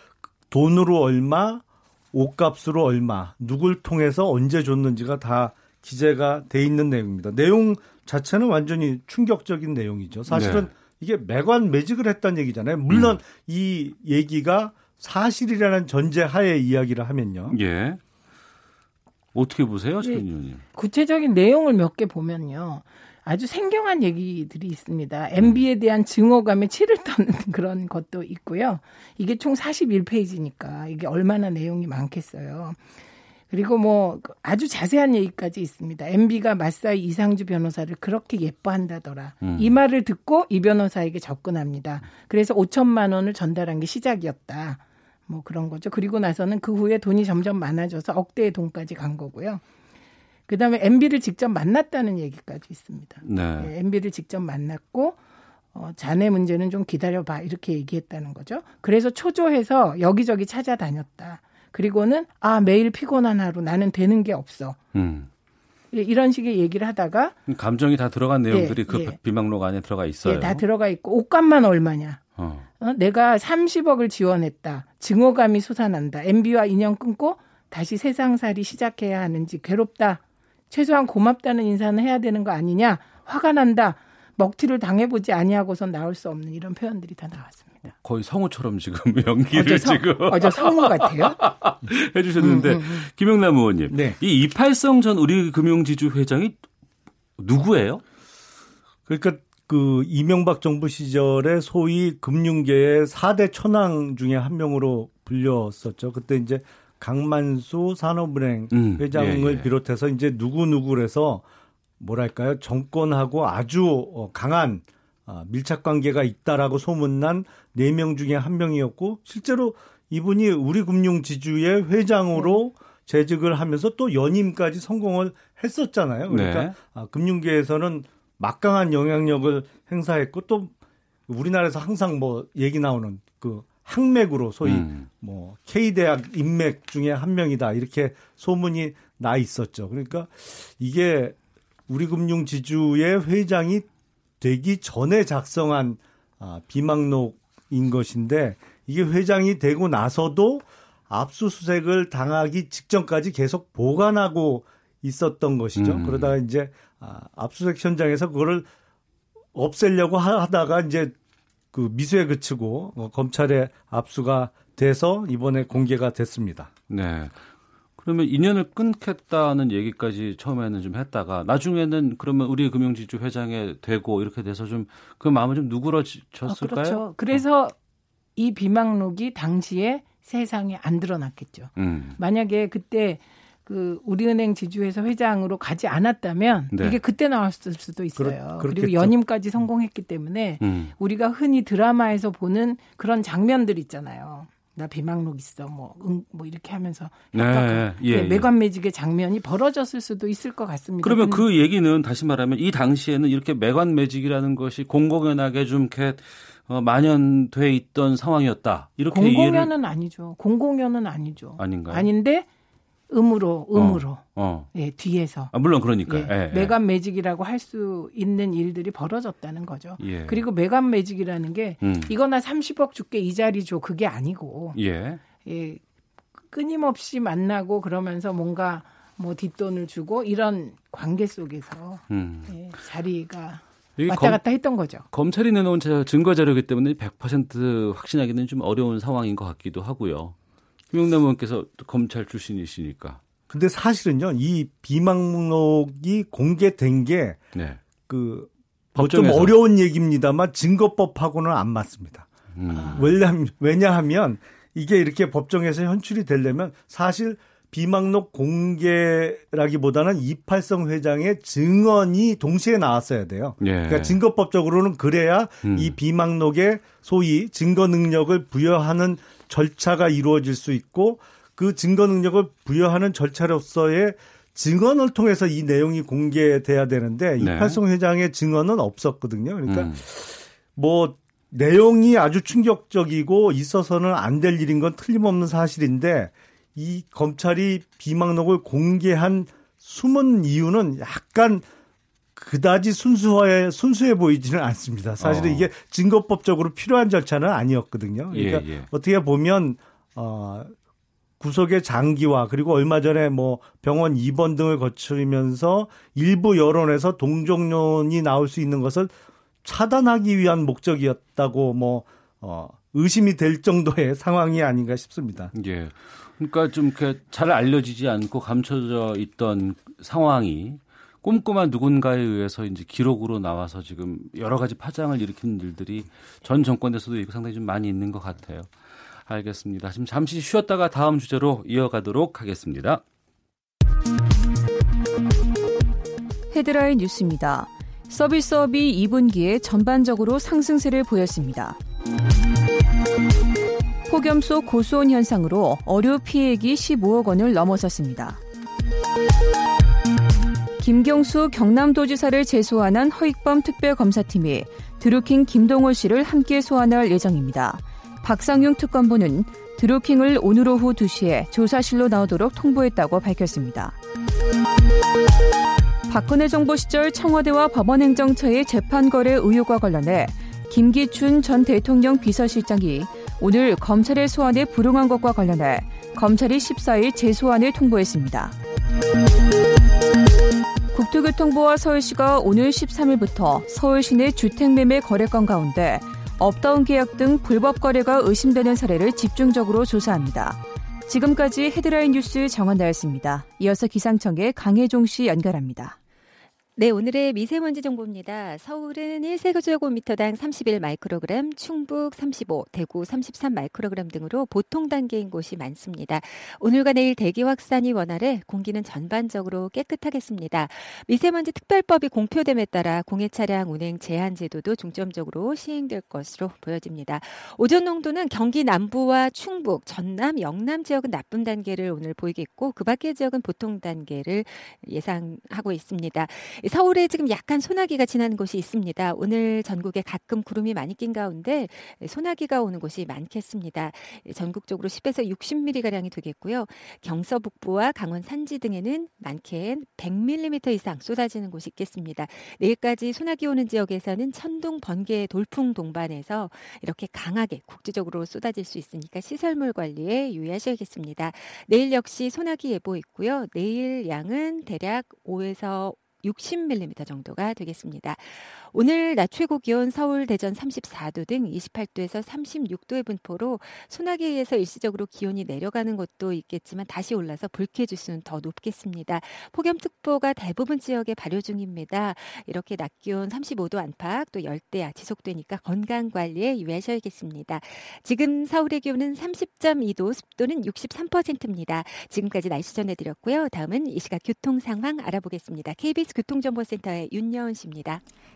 돈으로 얼마, 옷값으로 얼마, 누굴 통해서 언제 줬는지가 다 기재가 돼 있는 내용입니다. 내용 자체는 완전히 충격적인 내용이죠. 사실은 네. 이게 매관 매직을 했다는 얘기잖아요. 물론 음. 이 얘기가 사실이라는 전제 하에 이야기를 하면요. 예. 어떻게 보세요, 최 의원님? 구체적인 내용을 몇 개 보면요. 아주 생경한 얘기들이 있습니다. MB에 대한 증오감에 치를 떠는 그런 것도 있고요. 이게 총 41페이지니까 이게 얼마나 내용이 많겠어요. 그리고 뭐 아주 자세한 얘기까지 있습니다. MB가 마사이 이상주 변호사를 그렇게 예뻐한다더라. 음. 이 말을 듣고 이 변호사에게 접근합니다. 그래서 5천만 원을 전달한 게 시작이었다. 뭐 그런 거죠. 그리고 나서는 그 후에 돈이 점점 많아져서 억대의 돈까지 간 거고요. 그다음에 MB를 직접 만났다는 얘기까지 있습니다. 네. 네, MB를 직접 만났고 어, 자네 문제는 좀 기다려봐 이렇게 얘기했다는 거죠. 그래서 초조해서 여기저기 찾아다녔다. 그리고는 아 매일 피곤한 하루 나는 되는 게 없어. 음. 예, 이런 식의 얘기를 하다가 감정이 다 들어간 내용들이 예, 그 예. 비망록 안에 들어가 있어요. 예, 다 들어가 있고 옷값만 얼마냐. 어. 어, 내가 30억을 지원했다. 증오감이 솟아난다. MB와 인연 끊고 다시 세상살이 시작해야 하는지 괴롭다. 최소한 고맙다는 인사는 해야 되는 거 아니냐. 화가 난다. 먹튀를 당해보지 아니하고선 나올 수 없는 이런 표현들이 다 나왔습니다. 거의 성우처럼 지금 연기를 성, 지금 어저 성우 같아요. 해주셨는데 음, 음, 음. 김영남 의원님, 네. 이 이팔성 전 우리금융지주 회장이 누구예요? 그러니까 그 이명박 정부 시절에 소위 금융계의 4대 천왕 중에 한 명으로 불렸었죠. 그때 이제 강만수 산업은행 음, 회장을 예, 예. 비롯해서 이제 누구누구래서 뭐랄까요 정권하고 아주 어, 강한 아, 밀착 관계가 있다라고 소문난 4명 중에 한 명이었고 실제로 이분이 우리금융지주의 회장으로 네. 재직을 하면서 또 연임까지 성공을 했었잖아요. 그러니까 네. 아, 금융계에서는 막강한 영향력을 행사했고 또 우리나라에서 항상 뭐 얘기 나오는 그 항맥으로 소위 음. 뭐 K대학 인맥 중에 한 명이다 이렇게 소문이 나 있었죠. 그러니까 이게 우리금융지주의 회장이 되기 전에 작성한 아, 비망록인 것인데 이게 회장이 되고 나서도 압수수색을 당하기 직전까지 계속 보관하고 있었던 것이죠. 음. 그러다가 이제 아, 압수수색 현장에서 그거를 없애려고 하다가 이제 그 미수에 그치고 어, 검찰에 압수가 돼서 이번에 공개가 됐습니다. 네. 그러면 인연을 끊겠다는 얘기까지 처음에는 좀 했다가 나중에는 그러면 우리 금융지주 회장에 되고 이렇게 돼서 좀 그 마음을 좀 누그러졌을까요? 아, 그렇죠. 그래서 어. 이 비망록이 당시에 세상에 안 드러났겠죠. 음. 만약에 그때 그 우리은행 지주회사 회장으로 가지 않았다면 네. 이게 그때 나왔을 수도 있어요. 그렇, 그리고 연임까지 성공했기 때문에 음. 우리가 흔히 드라마에서 보는 그런 장면들 있잖아요. 나 비망록 있어 뭐, 응, 뭐 이렇게 하면서 네, 예, 예, 매관매직의 장면이 벌어졌을 수도 있을 것 같습니다. 그러면 그 얘기는 다시 말하면 이 당시에는 이렇게 매관매직이라는 것이 공공연하게 좀 이렇게 어, 만연돼 있던 상황이었다. 이렇게 공공연은 이해를... 아니죠. 공공연은 아니죠. 아닌가요? 아닌데 음으로 음으로 어, 어. 예 뒤에서 아, 물론 그러니까 예, 예, 매간 매직이라고 할 수 있는 일들이 벌어졌다는 거죠. 예. 그리고 매간 매직이라는 게 음. 이거나 30억 줄게 이 자리 줘 그게 아니고 예. 예 끊임없이 만나고 그러면서 뭔가 뭐 뒷돈을 주고 이런 관계 속에서 음. 예, 자리가 왔다 갔다 했던 거죠. 검찰이 내놓은 증거 자료이기 때문에 100% 확신하기는 좀 어려운 상황인 것 같기도 하고요. 김용남 의원께서 검찰 출신이시니까. 근데 사실은요, 이 비망록이 공개된 게, 네. 그, 뭐좀 어려운 얘기입니다만 증거법하고는 안 맞습니다. 음. 왜냐하면, 왜냐하면 이게 이렇게 법정에서 현출이 되려면 사실 비망록 공개라기보다는 이팔성 회장의 증언이 동시에 나왔어야 돼요. 예. 그러니까 증거법적으로는 그래야 음. 이 비망록에 소위 증거 능력을 부여하는 절차가 이루어질 수 있고 그 증거 능력을 부여하는 절차로서의 증언을 통해서 이 내용이 공개돼야 되는데 네. 이팔성 회장의 증언은 없었거든요. 그러니까 음. 뭐 내용이 아주 충격적이고 있어서는 안 될 일인 건 틀림없는 사실인데 이 검찰이 비망록을 공개한 숨은 이유는 약간 그다지 순수해 순수해 보이지는 않습니다. 사실은 어. 이게 증거법적으로 필요한 절차는 아니었거든요. 그러니까 예, 예. 어떻게 보면 어 구속의 장기화 그리고 얼마 전에 뭐 병원 입원 등을 거치면서 일부 여론에서 동정론이 나올 수 있는 것을 차단하기 위한 목적이었다고 뭐 어, 의심이 될 정도의 상황이 아닌가 싶습니다. 예. 그러니까 좀 잘 알려지지 않고 감춰져 있던 상황이 꼼꼼한 누군가에 의해서 이제 기록으로 나와서 지금 여러 가지 파장을 일으키는 일들이 전 정권에서도 상당히 좀 많이 있는 것 같아요. 알겠습니다. 지금 잠시 쉬었다가 다음 주제로 이어가도록 하겠습니다. 헤드라인 뉴스입니다. 서비스업이 2분기에 전반적으로 상승세를 보였습니다. 폭염 속 고수온 현상으로 어류 피해액이 15억 원을 넘어섰습니다. 김경수 경남도지사를 재소환한 허익범 특별검사팀이 드루킹 김동호 씨를 함께 소환할 예정입니다. 박상용 특검부는 드루킹을 오늘 오후 2시에 조사실로 나오도록 통보했다고 밝혔습니다. 박근혜 정부 시절 청와대와 법원행정처의 재판 거래 의혹과 관련해 김기춘 전 대통령 비서실장이 오늘 검찰의 소환에 불응한 것과 관련해 검찰이 14일 재소환을 통보했습니다. 국토교통부와 서울시가 오늘 13일부터 서울 시 내 주택매매 거래건 가운데 업다운 계약 등 불법 거래가 의심되는 사례를 집중적으로 조사합니다. 지금까지 헤드라인 뉴스 정한나였습니다. 이어서 기상청의 강혜종 씨 연결합니다. 네, 오늘의 미세먼지 정보입니다. 서울은 1세제곱미터당 31 마이크로그램, 충북 35, 대구 33 마이크로그램 등으로 보통 단계인 곳이 많습니다. 오늘과 내일 대기 확산이 원활해 공기는 전반적으로 깨끗하겠습니다. 미세먼지 특별법이 공표됨에 따라 공해 차량 운행 제한 제도도 중점적으로 시행될 것으로 보여집니다. 오존 농도는 경기 남부와 충북, 전남, 영남 지역은 나쁨 단계를 오늘 보이겠고 그 밖의 지역은 보통 단계를 예상하고 있습니다. 서울에 지금 약간 소나기가 지나는 곳이 있습니다. 오늘 전국에 가끔 구름이 많이 낀 가운데 소나기가 오는 곳이 많겠습니다. 전국적으로 10에서 60mm 가량이 되겠고요. 경서 북부와 강원 산지 등에는 많게 100mm 이상 쏟아지는 곳이 있겠습니다. 내일까지 소나기 오는 지역에서는 천둥, 번개, 돌풍 동반해서 이렇게 강하게 국지적으로 쏟아질 수 있으니까 시설물 관리에 유의하셔야겠습니다. 내일 역시 소나기 예보 있고요. 내일 양은 대략 5에서 60mm 정도가 되겠습니다. 오늘 낮 최고 기온 서울, 대전 34도 등 28도에서 36도의 분포로 소나기에 의해서 일시적으로 기온이 내려가는 것도 있겠지만 다시 올라서 불쾌 지수는 더 높겠습니다. 폭염특보가 대부분 지역에 발효 중입니다. 이렇게 낮 기온 35도 안팎 또 열대야 지속되니까 건강 관리에 유의하셔야겠습니다. 지금 서울의 기온은 30.2도, 습도는 63%입니다. 지금까지 날씨 전해드렸고요. 다음은 이 시각 교통 상황 알아보겠습니다. KBS 교통정보센터의 윤여은 씨입니다.